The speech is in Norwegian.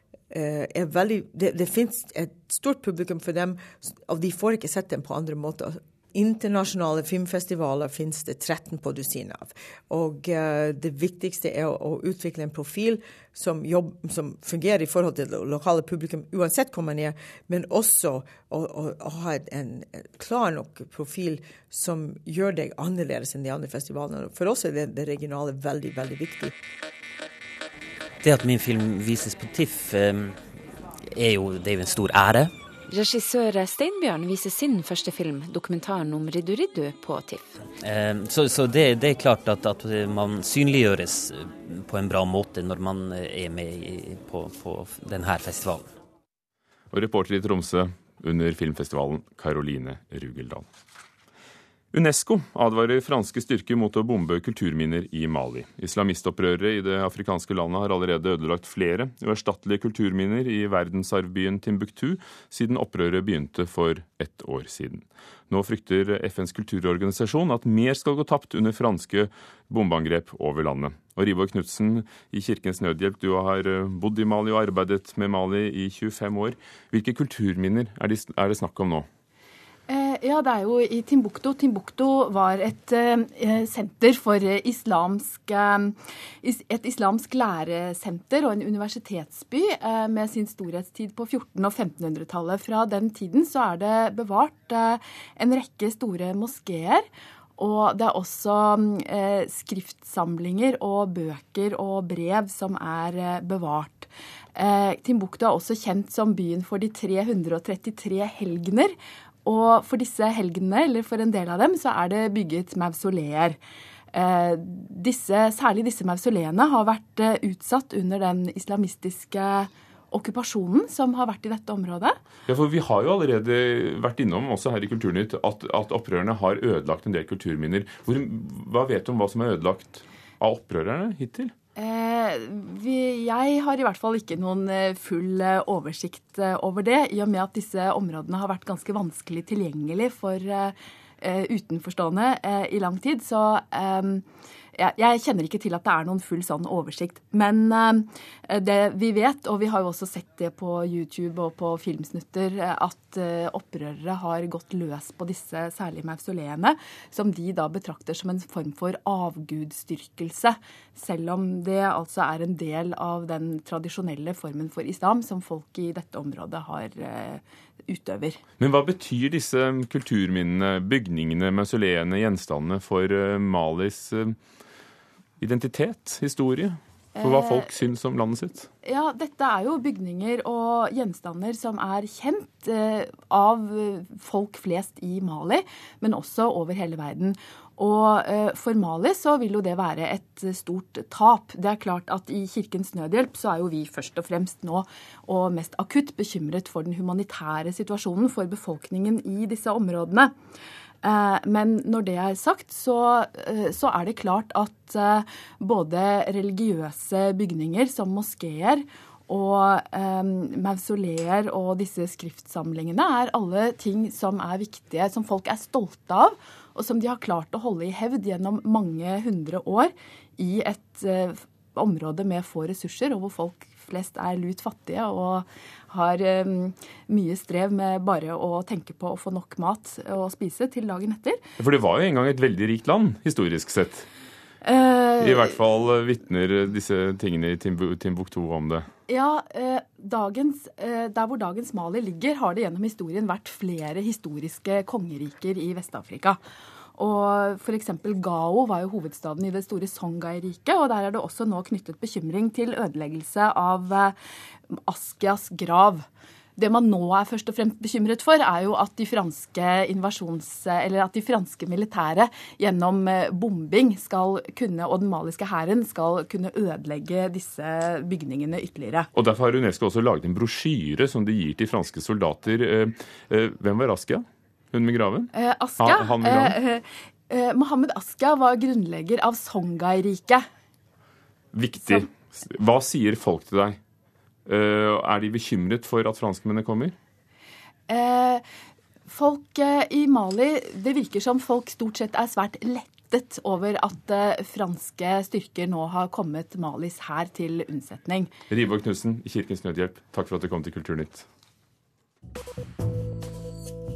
er veldig Det, det fins et stort publikum for dem, og de får ikke sett dem på andre måter. Internasjonale filmfestivaler finnes det 13 på dusin av. Og uh, det viktigste er å, å, utvikle en profil som, jobb, som, fungerer i forhold til det lokale publikum, uansett hvor man er, men også å, å, å ha en, klar nok profil som gjør deg annerledes enn de andre festivalene. For oss er det, det regionale veldig, veldig viktig. Det at min film vises på TIFF, eh, er jo, det er jo en stor ære. Regissør Steinbjørn viser sin første film, dokumentaren om Riddu Riddu, på TIFF. Eh, så, så det, det, er klart at, at, man synliggjøres på en bra måte når man er med på, på denne festivalen. Og reporter i Tromsø under filmfestivalen, Caroline Rugeldal. Unesco advarer franske styrker mot å bombe kulturminner i Mali. Islamistopprørere i det afrikanske landet har allerede ødelagt flere uerstattelige kulturminner i verdensarvbyen Timbuktu siden opprøret begynte for ett år siden. Nå frykter FNs kulturorganisasjon at mer skal gå tapt under franske bombeangrep over landet. Og Rivor Knutsen i Kirkens Nødhjelp, du har bodd i Mali og arbeidet med Mali i 25 år. Hvilke kulturminner er det snakk om nå? Eh, ja, det er jo i Timbuktu. Timbuktu var et eh, senter for islamsk eh, Et islamsk læresenter og en universitetsby eh, med sin storhetstid på 1400- og 1500-tallet. Fra den tiden så er det bevart eh, en rekke store moskeer. Og det er også eh, skriftsamlinger og bøker og brev som er bevart. Timbuktu er også kjent som byen for de 333 helgener. Og for disse helgenene, eller for en del av dem, så er det bygget mausoleer. Eh, disse, særlig disse mausoleene har vært eh, utsatt under den islamistiske okkupasjonen som har vært i dette området. Ja, for Vi har jo allerede vært innom også her i Kulturnytt at, at opprørerne har ødelagt en del kulturminner. Hvor, hva vet du om hva som er ødelagt av opprørerne hittil? Eh, jeg har i hvert fall ikke noen eh, full eh, oversikt over det, i og med at disse områdene har vært ganske vanskelig tilgjengelig for utenforstående i lang tid. Så jeg kjenner ikke til at det er noen full sånn oversikt. Men eh, det vi vet, og vi har jo også sett det på YouTube og på filmsnutter, eh, at eh, opprørere har gått løs på disse særlige mausoleene, som de da betrakter som en form for avgudsdyrkelse. Selv om det altså er en del av den tradisjonelle formen for islam som folk i dette området har utøver. Men hva betyr disse kulturminnene, bygningene, mausoleene, gjenstandene for Malis identitet, historie? For hva folk syns om landet sitt? Ja, Dette er jo bygninger og gjenstander som er kjent eh, av folk flest i Mali, men også over hele verden. Og eh, for Mali så vil jo det være et stort tap. Det er klart at i Kirkens Nødhjelp så er jo vi først og fremst nå, og mest akutt, bekymret for den humanitære situasjonen for befolkningen i disse områdene. Eh, men når det er sagt, så, eh, så, er det klart at eh, både religiøse bygninger som moskeer og um, mausoleer og disse skriftsamlingene er alle ting som er viktige, som folk er stolte av, og som de har klart å holde i hevd gjennom mange hundre år i et uh, område med få ressurser, og hvor folk flest er lut fattige og har um, mye strev med bare å tenke på å få nok mat å spise til dagen etter. For det var jo en gang et veldig rikt land, historisk sett? I hvert fall vitner disse tingene i Timbuktu om det. Ja, dagens, Der hvor dagens Mali ligger, har det gjennom historien vært flere historiske kongeriker i Vest-Afrika. Og f.eks. Gao var jo hovedstaden i det store Songhai-riket, og der er det også nå knyttet bekymring til ødeleggelse av Askias grav. Det man nå er først og fremst bekymret for, er jo at de franske at de franske militære gjennom eh, bombing skal kunne, og den maliske hæren skal kunne ødelegge disse bygningene ytterligere. Og Derfor har Unesco også laget en brosjyre som de gir til franske soldater. Eh, eh, hvem var Askia? Hun med graven? Eh, Askia? Han, med graven? Eh, Mohammed Aska var grunnlegger av Songhai-riket. Viktig. Hva sier folk til deg? Eh, er de bekymret for at franskmennene kommer? Eh, folk eh, i Mali Det virker som folk stort sett er svært lettet over at franske styrker nå har kommet Malis hær til unnsetning. Riborg Knutsen i Kirkens Nødhjelp, takk for at du kom til Kulturnytt.